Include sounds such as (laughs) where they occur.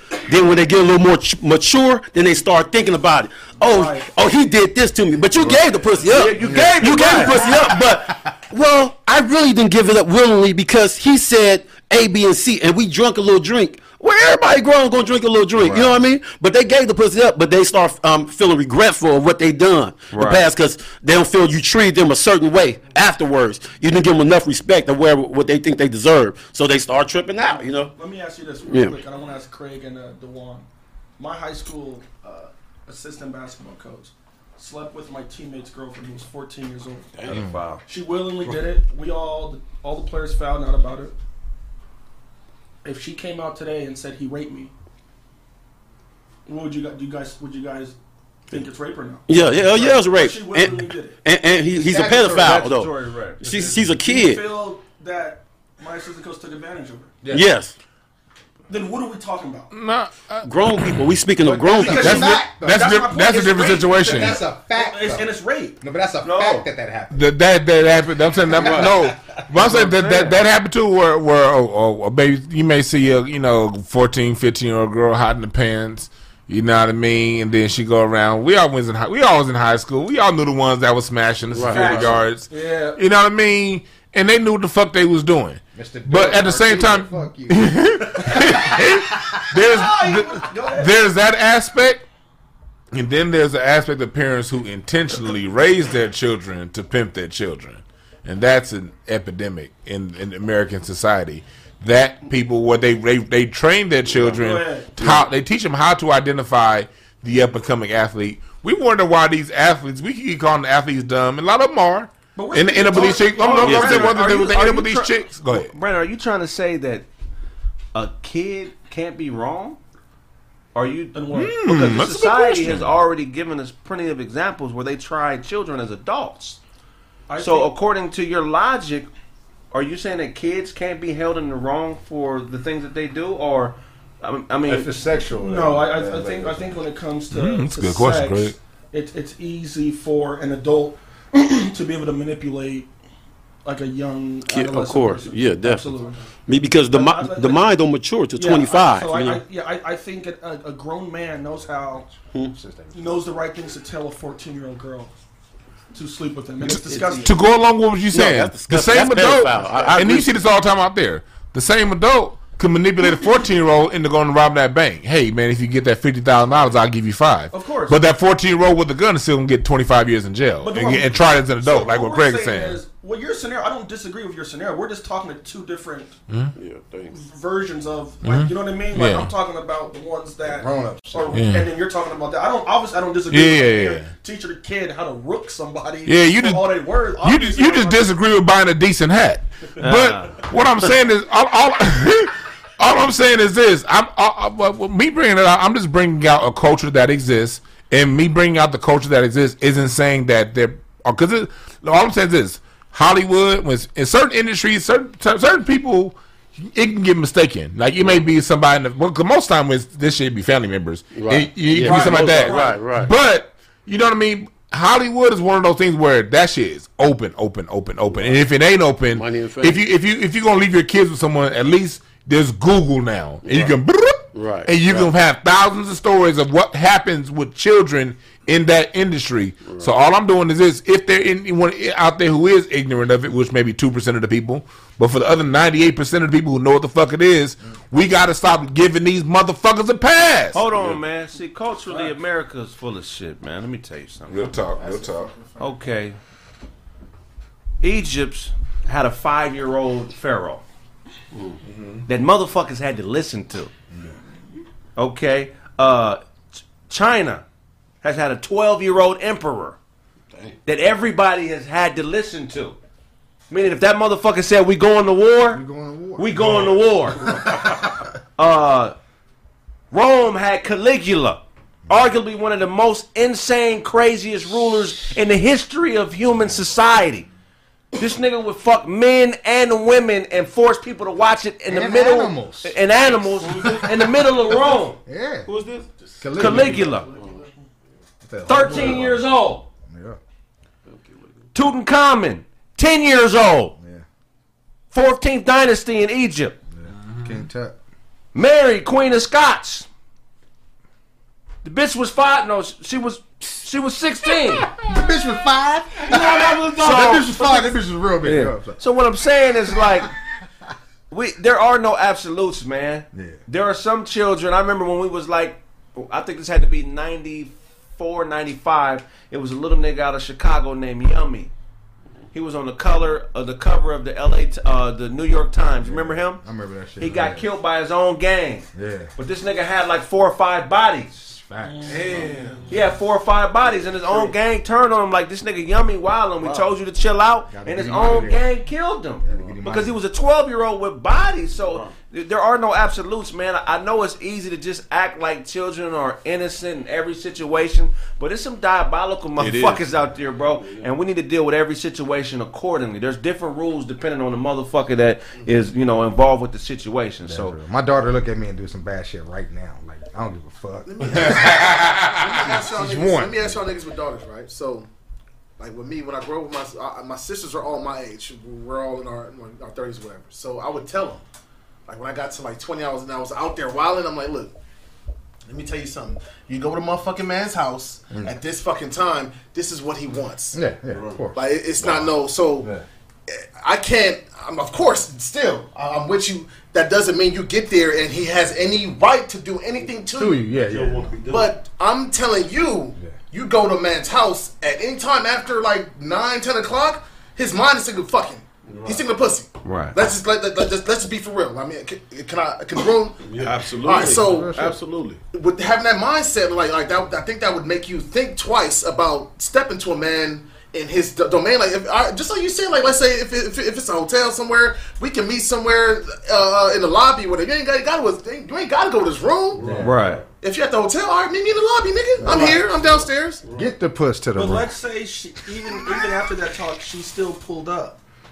Then when they get a little more ch- mature, then they start thinking about it. Oh, oh, he did this to me, but you gave the pussy up. you gave you gave the pussy up, but well, I really didn't give it up willingly because he said A, B, and C, and we drunk a little drink. Well, everybody grown gonna drink a little drink, you know what I mean? But they gave the pussy up, but they start um, feeling regretful of what they done in the past because they don't feel you treated them a certain way afterwards. You didn't give them enough respect of where what they think they deserve, so they start tripping out. You know. Let me ask you this real Yeah. quick, and I want to ask Craig and uh, Dewan. My high school uh, assistant basketball coach slept with my teammate's girlfriend who was 14 years old. Damn. Wow. She willingly did it. We all, all the players found out about it. If she came out today and said he raped me, what would you guys? Do you guys would you guys think it's rape or no? Yeah, yeah, oh, yeah, it was rape, She and, did it. and, and he, he's a pedophile though. Statutory. She's she's a Do you kid. feel that my assistant coach took advantage of her? Yes, Then what are we talking about? Nah, uh, grown people. We speaking of grown people. that's That's di- that's That's di- that's a different rape. situation. That's a fact. It's, and it's rape. No, but that's a No. fact that that happened. That that that happened. I'm saying that, no. (laughs) But I'm saying that, that that happened too. Where where oh, oh, a baby you may see a you know 14, 15 year old girl hot in the pants. You know what I mean? And then she go around. We all always in high, we always in high school. We all knew the ones that was smashing the security Right. guards. Yeah. You know what I mean? And they knew what the fuck they was doing. Mr. But at the same time, fuck you. (laughs) (laughs) there's there's that aspect, And then there's the aspect of parents who intentionally raise their children to pimp their children. And that's an epidemic in, in American society. That people, what they, they they train their children, ahead. how they teach them how to identify the up and coming athlete. We wonder why these athletes, we keep calling the athletes dumb, and a lot of them are. But we're In the end up with these chicks, I'm, I'm, Yeah. I'm saying whether Are they you- they are end up you with these chicks. Go ahead. Brandon, are you trying to say that a kid can't be wrong? Are you And what? because Hmm, the society has already given us plenty of examples where they tried children as adults. I so, think- according to your logic, are you saying that kids can't be held in the wrong for the things that they do, or I mean, If it's sexual. No, I, I, then- I think I think when it comes to, Mm, that's a to good question, sex, Craig. It's it's easy for an adult (coughs) to be able to manipulate like a young Kid, of course. person. Yeah, definitely. Absolutely. Me because the I- mi- I- I- the mind don't mature to Yeah, twenty five. I, so I, I, yeah, I, I think a, a, a grown man knows how Hmm. knows the right things to tell a fourteen year old girl to sleep with him, and it's disgusting. to go along with what you're saying, that's the same That's adult. I- I and you see this all the time out there. The same adult could manipulate a fourteen year old into going to rob that bank. Hey man, if you get that fifty thousand dollars, I'll give you five. Of course. but that fourteen year old with a gun is still gonna get twenty five years in jail But and, one- get- and try it as an adult, So like what we're Craig is saying. Is, well, your scenario, I don't disagree with your scenario. We're just talking to two different hmm? Yeah, thanks. versions of, like, hmm? you know what I mean? Like, Yeah. I'm talking about the ones that Grown-ups. Yeah. and then you're talking about that. I don't obviously I don't disagree. Yeah, with yeah, yeah. Teaching a kid how to rook somebody. Yeah, you for just- all they words. You just, you just disagree with buying a decent hat. But (laughs) what I'm saying is, all, all, (laughs) (laughs) all I'm saying is this: I'm I, I, me bringing it out. I'm just bringing out a culture that exists, and me bringing out the culture that exists isn't saying that they're uh, because all I'm saying is this: Hollywood was in certain industries, certain certain people. It can get mistaken. Like it may be somebody. In the, well, 'cause most time with this shit be family members. Right. It, you, you Yeah. can be something like that. Right, right. But you know what I mean. Hollywood is one of those things where that shit is open, open, open, open. And if it ain't open, Money and fame. if you if you if you're gonna leave your kids with someone, at least there's Google now, and you can Right, and you can have thousands of stories of what happens with children in that industry. So all I'm doing is this: if there anyone out there who is ignorant of it, which maybe two percent of the people, but for the other 98 percent of the people who know what the fuck it is, we got to stop giving these motherfuckers a pass. hold on, man. See, culturally, America's full of shit, man. Let me tell you something. Real talk, real talk. Okay. Egypt had a five year old pharaoh that motherfuckers had to listen to. Okay. Uh, Ch- China has had a 12 year old emperor that everybody has had to listen to. Meaning, if that motherfucker said, We going to war, We going to war. we going to war. (laughs) uh, Rome had Caligula, arguably one of the most insane, craziest rulers in the history of human society. This nigga would fuck men and women and force people to watch it in the middle animals. and animals in the middle of Rome. Yeah. Who's this? Caligula, thirteen years old. Yeah. Tutankhamun, ten years old. Yeah. Fourteenth dynasty in Egypt. King Tut. Mary, Queen of Scots. The bitch was five. No, she was she was sixteen. The bitch was five. that bitch was five. That bitch was real big. Yeah. So what I'm saying is like we there are no absolutes, man. Yeah. There are some children. I remember when we was like I think this had to be 94, 95. It was a little nigga out of Chicago named Yummy. He was on the color of the cover of the LA t- uh, the New York Times. Remember him? I remember that shit. He got Yeah. killed by his own gang. Yeah. But this nigga had like four or five bodies. Facts. He had four or five bodies, and his own gang turned on him like this nigga Yummy Wild, and we told you to chill out, Gotta and his get him out of own gang killed him him because he was a twelve year old with bodies. So th- there are no absolutes, man. I I know it's easy to just act like children are innocent in every situation, but there's some diabolical motherfuckers out there, bro, and we need to deal with every situation accordingly. There's different rules depending on the motherfucker that is, you know, involved with the situation. So. my daughter look at me and do some bad shit right now. Like I don't give a fuck. Let me ask y'all (laughs) niggas, one. let me ask y'all niggas with daughters, right? So, like with me, when I grow up with my uh, my sisters are all my age. We're all in our in our thirties, whatever. So I would tell them, like when I got to like twenty hours and I was out there wilding, I'm like, look. Let me tell you something. You go to the motherfucking man's house mm. at this fucking time. This is what he wants. Yeah, yeah, of course. Like it- it's not no. So Yeah. I can't. I'm, of course, still, I'm with you. That doesn't mean you get there and he has any right to do anything to, To you. you, yeah, yeah. But I'm telling you, you go to a man's house at any time after like 9, 10 o'clock, his mind is thinking fucking. He's thinking of pussy. Right. Let's just let, let, let's just let's just be for real. I mean, can, can I can the room? Absolutely. All right, so absolutely. with having that mindset, like like that, I think that would make you think twice about stepping to a man in his d- domain. Like, if, I, just like you said, like let's say if, if, if it's a hotel somewhere, we can meet somewhere uh, in the lobby with it. You ain't got, got to you ain't got to go to his room. Right. If you're at the hotel, all right, meet me in the lobby, nigga. I'm here. I'm downstairs. Get the puss to the But room. let's say she even even after that talk, she still pulled up.